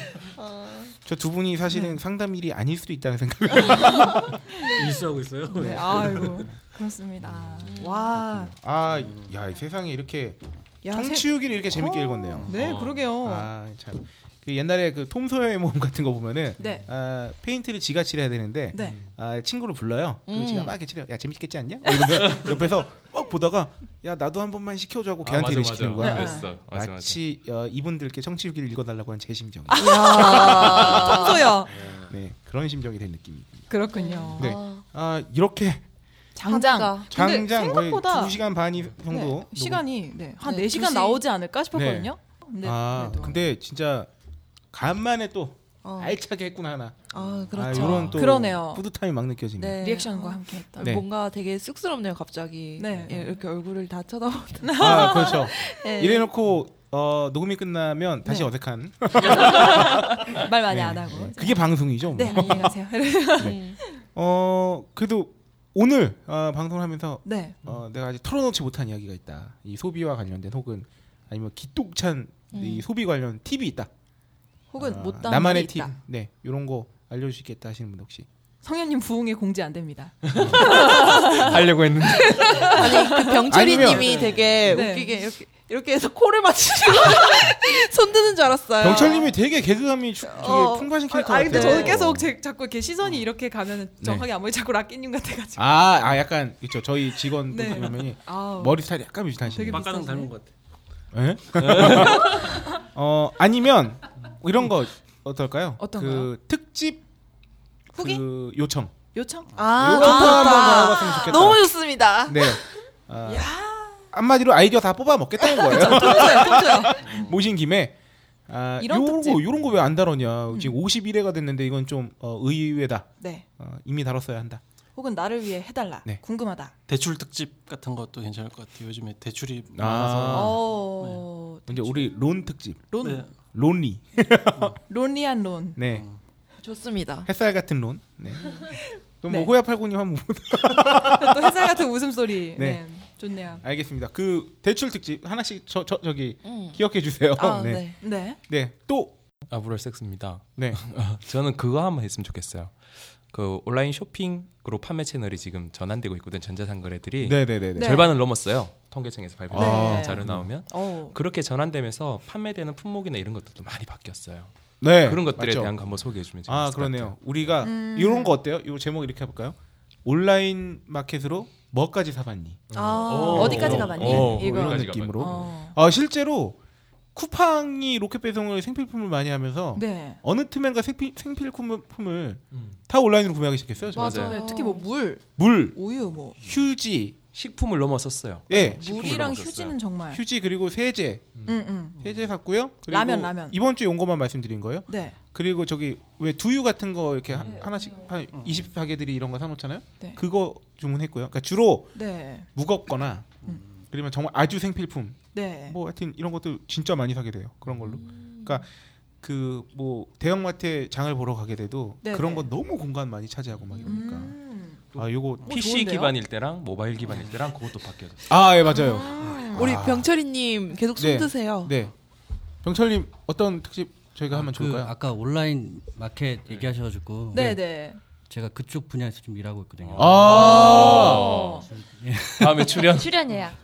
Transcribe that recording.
어. 네. 저 두 분이 사실은 상담일이 아닐 수도 있다는 생각을. 일수하고 있어요. 네, 아이고 그렇습니다. 와, 아, 야, 이 세상에 이렇게 야, 청취후기를 세- 이렇게 재밌게 어, 읽었네요. 네, 그러게요. 아, 참. 그 옛날에 그 톰소여의 모험 같은 거 보면은 네. 아, 페인트를 지가 칠해야 되는데 네. 아, 친구를 불러요. 그리고 음. 지가 막 이렇게 칠해요. 야 재밌겠지 않냐? 이러면 옆에서 막 보다가 야 나도 한 번만 시켜줘 하고 아, 뭐 걔한테 맞아, 일을 맞아. 시키는 거야. 네. 그랬어. 맞아, 맞아. 마치 어, 이분들께 청취후기를 읽어달라고 한 제 심정. 아, 이야, 톰소여. 네 그런 심정이 된 느낌이. 그렇군요. 네. 아 이렇게 장장. 근데 장장 거의 생각보다 두 시간 반이 정도 네, 녹음- 시간이 네, 한 네, 네, 시간 두 시- 나오지 않을까 싶었거든요. 근데 아 그래도. 근데 진짜 간만에 또 어. 알차게 했구나 하나. 아, 그렇죠. 이런 또 그러네요. 뿌듯함이 막 느껴지네. 네. 리액션과 함께 했던. 네. 뭔가 되게 쑥스럽네요, 갑자기. 예, 이렇게 얼굴을 다 쳐다보다. 아 그렇죠. 예. 이래놓고 어, 녹음이 끝나면 다시 네. 어색한. 네. 말 많이 안 하고. 그게 방송이죠. 뭐. 네, 안녕히 가세요. 네. 어 그래도 오늘 어, 방송을 하면서 네. 어, 내가 아직 털어놓지 못한 이야기가 있다. 이 소비와 관련된 혹은 아니면 기똥찬 이 음. 소비 관련 팁이 있다. 혹은 아, 못다한 나만의 말이 팁. 있다. 네, 이런 거 알려주시겠다 하시는 분 혹시? 성현님 부흥에 공지 안 됩니다. 하려고 했는데. 아니, 그 병철이님이 아니면- 되게 네. 웃기게 이렇게, 이렇게 해서 코를 맞추시고 손 드는 줄 알았어요. 병철님이 되게 개그감이 주- 되게 어. 풍부하신 캐릭터 아, 같아요. 니 근데 저는 계속 제, 자꾸 이렇게 시선이 이렇게 가면 네. 정확히 아무리 자꾸 라끼님 같아가지고. 아, 아 약간 그렇죠. 저희 직원 네. 보면이 아우. 머리 스타일이 약간 비슷하시네요. 되게 막가랑 비슷하시네. 닮은 것 같아. 예? 어 아니면 이런 거 어떨까요? 어떤 거요? 그 특집 후기? 그 요청. 요청? 아, 요것도 좋다. 한번 알아봤으면 좋겠다. 너무 좋습니다. 네. 아, 한마디로 아이디어 다 뽑아 먹겠다는 거예요. 모신 김에 아, 이런 요런 특집. 음. 거 요런 거 왜 안 다뤘냐? 지금 51회가 됐는데 이건 좀 어, 의외다. 네. 어, 이미 다뤘어야 한다. 혹은 나를 위해 해달라. 네. 궁금하다. 대출 특집 같은 것도 괜찮을 것 같아요. 요즘에 대출이 아. 네. 어, 이제 우리 론 특집. 론? 네. 론리. 론리한 론. 네. 좋습니다. 햇살 같은 론. 네. 그럼 네. 뭐 호야팔고님 한번 또 햇살 같은 웃음소리. 네. 좋네요. 알겠습니다. 그 대출 특집 하나씩 저, 저 저기 음. 기억해 주세요. 아, 네. 네. 네. 네. 또 아브럴 섹스입니다. 네. 저는 그거 한번 했으면 좋겠어요. 그 온라인 쇼핑으로 판매 채널이 지금 전환되고 있거든 전자상거래들이 네네네네. 네. 절반을 넘었어요. 통계청에서 발표된 그 네. 자료 나오면 어. 오. 그렇게 전환되면서 판매되는 품목이나 이런 것들도 많이 바뀌었어요. 네. 그런 것들에 맞죠. 대한 거 한번 소개해 주면 재밌을 아, 것 그러네요. 같아요. 우리가 음. 이런 거 어때요? 요 제목 이렇게 해 볼까요? 온라인 마켓으로 뭐까지 사봤니? 아, 어디까지 가봤니? 어, 이거. 이런 어디까지 느낌으로. 가봤니? 아, 실제로 쿠팡이 로켓 배송을 생필품을 많이 하면서 네. 어느 틈엔가 생필, 생필품을 음. 다 온라인으로 구매하기 시작했어요. 저는. 맞아요. 네, 특히 뭐 물, 물, 우유 뭐 휴지, 식품을 넘어섰어요. 예, 물이랑 휴지는 정말. 휴지 그리고 세제, 음, 음. 세제 샀고요. 그리고 라면, 라면. 이번 주에 온 것만 말씀드린 거예요. 네. 그리고 저기 왜 두유 같은 거 이렇게 하- 하나씩 음. 한 20가게들이 이런 거 사놓잖아요. 네. 그거 주문했고요. 그러니까 주로 네. 음. 무겁거나 그러면 정말 아주 생필품. 네. 음. 뭐 하여튼 이런 것도 진짜 많이 사게 돼요. 그런 걸로. 그러니까 그 뭐 대형마트에 장을 보러 가게 돼도 네, 그런 네. 건 너무 공간 많이 차지하고 막 이러니까. 음. 음. 아 요거 어, PC 기반일 때랑 모바일 기반일 때랑 그것도 바뀌어졌어요. 아 예 맞아요. 우리 아. 병철이님 계속 숨 네. 드세요. 네. 병철님 어떤 특집 저희가 하면 그 좋을까요? 아까 온라인 마켓 얘기하셔가지고 네, 네. 제가 그쪽 분야에서 좀 일하고 있거든요. 아. 예. 다음에 출연. 출연 예약.